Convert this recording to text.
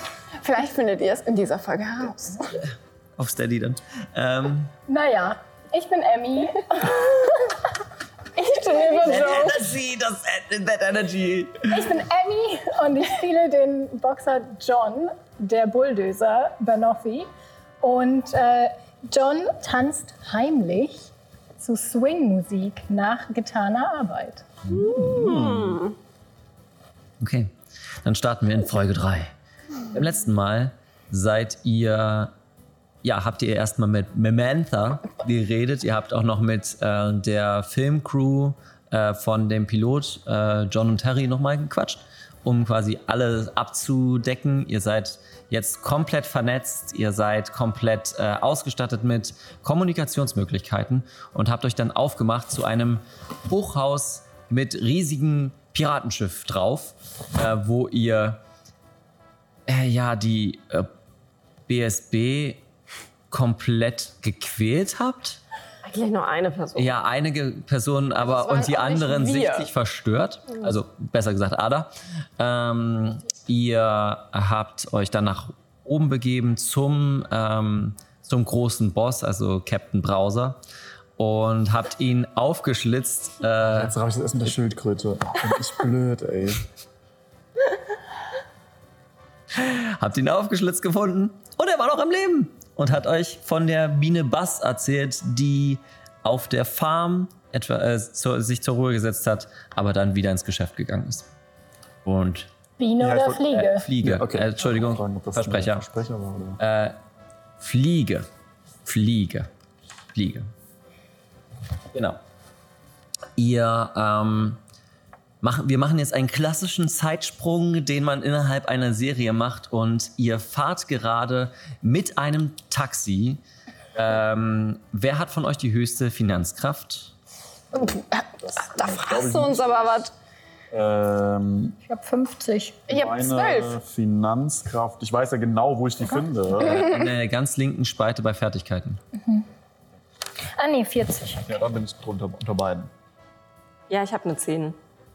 Vielleicht findet ihr es in dieser Folge heraus. Auf Steady dann. Ähm, naja, ich bin Emmy. ich, bin Energy, das, that Energy. ich bin Emmy und ich spiele den Boxer John, der Bulldozer Banoffee. Und äh, John tanzt heimlich zu Swing-Musik nach getaner Arbeit. Okay, dann starten wir in Folge 3. Beim letzten Mal seid ihr, ja, habt ihr erstmal mit Memantha geredet. Ihr habt auch noch mit äh, der Filmcrew äh, von dem Pilot äh, John und Terry nochmal gequatscht, um quasi alles abzudecken. Ihr seid jetzt komplett vernetzt, ihr seid komplett äh, ausgestattet mit Kommunikationsmöglichkeiten und habt euch dann aufgemacht zu einem Hochhaus mit riesigem Piratenschiff drauf, äh, wo ihr äh, ja die äh, BSB komplett gequält habt. Eigentlich nur eine Person. Ja, einige Personen aber und die anderen sichtlich verstört. Also besser gesagt Ada. Ähm, ihr habt euch dann nach oben begeben zum, ähm, zum großen Boss, also Captain Browser. Und habt ihn aufgeschlitzt. Äh, Jetzt habe ich das Essen mit der Schildkröte. Ach, bin ich blöd, ey. habt ihn aufgeschlitzt gefunden und er war noch am Leben und hat euch von der Biene Bass erzählt, die auf der Farm etwa, äh, zur- sich zur Ruhe gesetzt hat, aber dann wieder ins Geschäft gegangen ist. Und Biene Ja, ich oder wollt- Fliege? Fliege, äh, Entschuldigung, Fragen, ob das ein Versprecher. Versprecher war, oder? Fliege. Fliege. Fliege. Genau. Ihr ähm, Machen, wir machen jetzt einen klassischen Zeitsprung, den man innerhalb einer Serie macht und ihr fahrt gerade mit einem Taxi. Ähm, wer hat von euch die höchste Finanzkraft? Da fragst du uns aber was. Ähm, Ich habe 50. Ich hab meine zwölf. Oh Finanzkraft. Ich weiß ja genau, wo ich die finde. In der ganz linken Spalte bei Fertigkeiten. Ah, nee, 40. ja, da bin ich drunter unter beiden. Ja, ich habe eine 10.